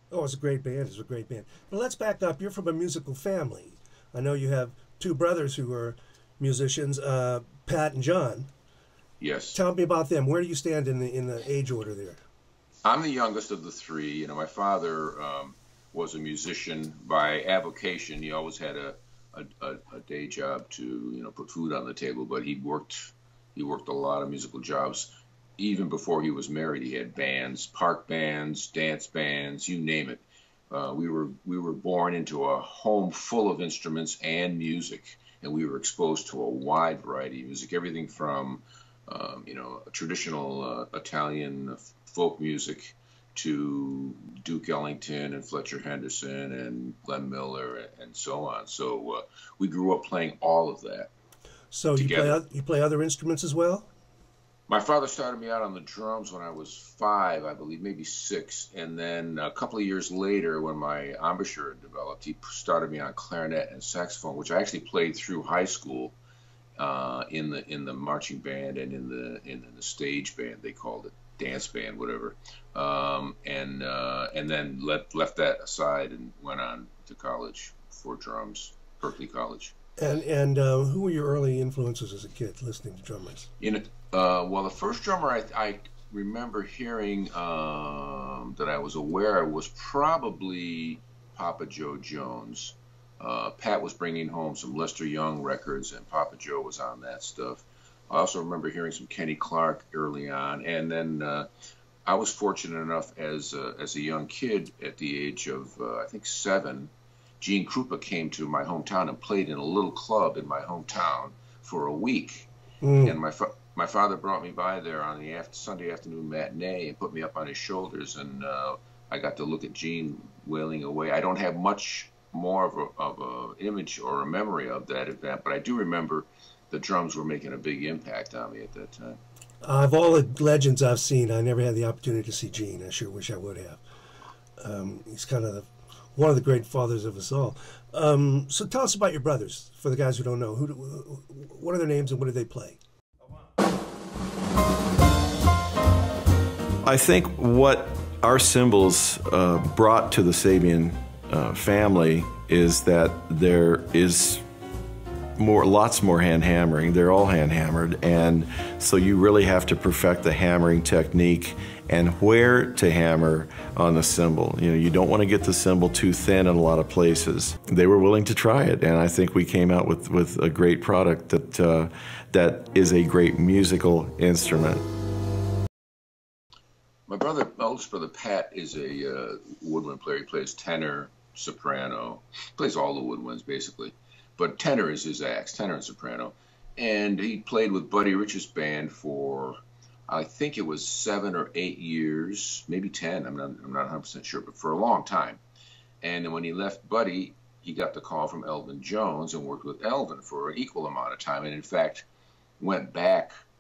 Oh, it's a great band. It's a great band. But let's back up. You're from a musical family. I know you have two brothers who are musicians, uh, Pat and John. Yes. Tell me about them. Where do you stand in the in the age order there? I'm the youngest of the three. You know, my father um, was a musician by avocation. He always had a, a, a, day job to you know put food on the table, but he worked he worked a lot of musical jobs. Even before he was married, he had bands, park bands, dance bands, you name it. Uh, we were we were born into a home full of instruments and music, and we were exposed to a wide variety of music, everything from um, you know traditional uh, Italian folk music to Duke Ellington and Fletcher Henderson and Glenn Miller and so on. So uh, we grew up playing all of that. So you play you play other instruments as well? My father started me out on the drums when I was five, I believe, maybe six, and then a couple of years later, when my embouchure developed, he started me on clarinet and saxophone, which I actually played through high school uh, in the in the marching band and in the in, in the stage band. They called it dance band, whatever, um, and uh, and then left left that aside and went on to college for drums, Berklee College. And and uh, who were your early influences as a kid listening to drummers? In uh, well, the first drummer I, I remember hearing um, that I was aware of was probably Papa Joe Jones. Uh, Pat was bringing home some Lester Young records, and Papa Joe was on that stuff. I also remember hearing some Kenny Clarke early on, and then uh, I was fortunate enough as a, as a young kid at the age of uh, I think seven, Gene Krupa came to my hometown and played in a little club in my hometown for a week, mm. and my fa- my father brought me by there on the after- Sunday afternoon matinee and put me up on his shoulders, and uh, I got to look at Gene wailing away. I don't have much more of a, of a image or a memory of that event, but I do remember the drums were making a big impact on me at that time. Uh, of all the legends I've seen, I never had the opportunity to see Gene. I sure wish I would have. Um, he's kind of the, one of the great fathers of us all. Um, so tell us about your brothers, for the guys who don't know. Who, what are their names and what do they play? I think what our cymbals uh, brought to the Sabian uh, family is that there is more, lots more hand hammering. They're all hand hammered, and so you really have to perfect the hammering technique and where to hammer on the cymbal. You know, you don't want to get the cymbal too thin in a lot of places. They were willing to try it, and I think we came out with, with a great product that uh, that is a great musical instrument. My brother, my oldest brother Pat, is a uh, woodwind player. He plays tenor, soprano, He plays all the woodwinds basically but tenor is his axe, tenor and soprano. And he played with Buddy Rich's band for, I think it was seven or eight years, maybe ten. I'm not, I'm not 100 percent sure, but for a long time. And then when he left Buddy, he got the call from Elvin Jones and worked with Elvin for an equal amount of time. And in fact, went back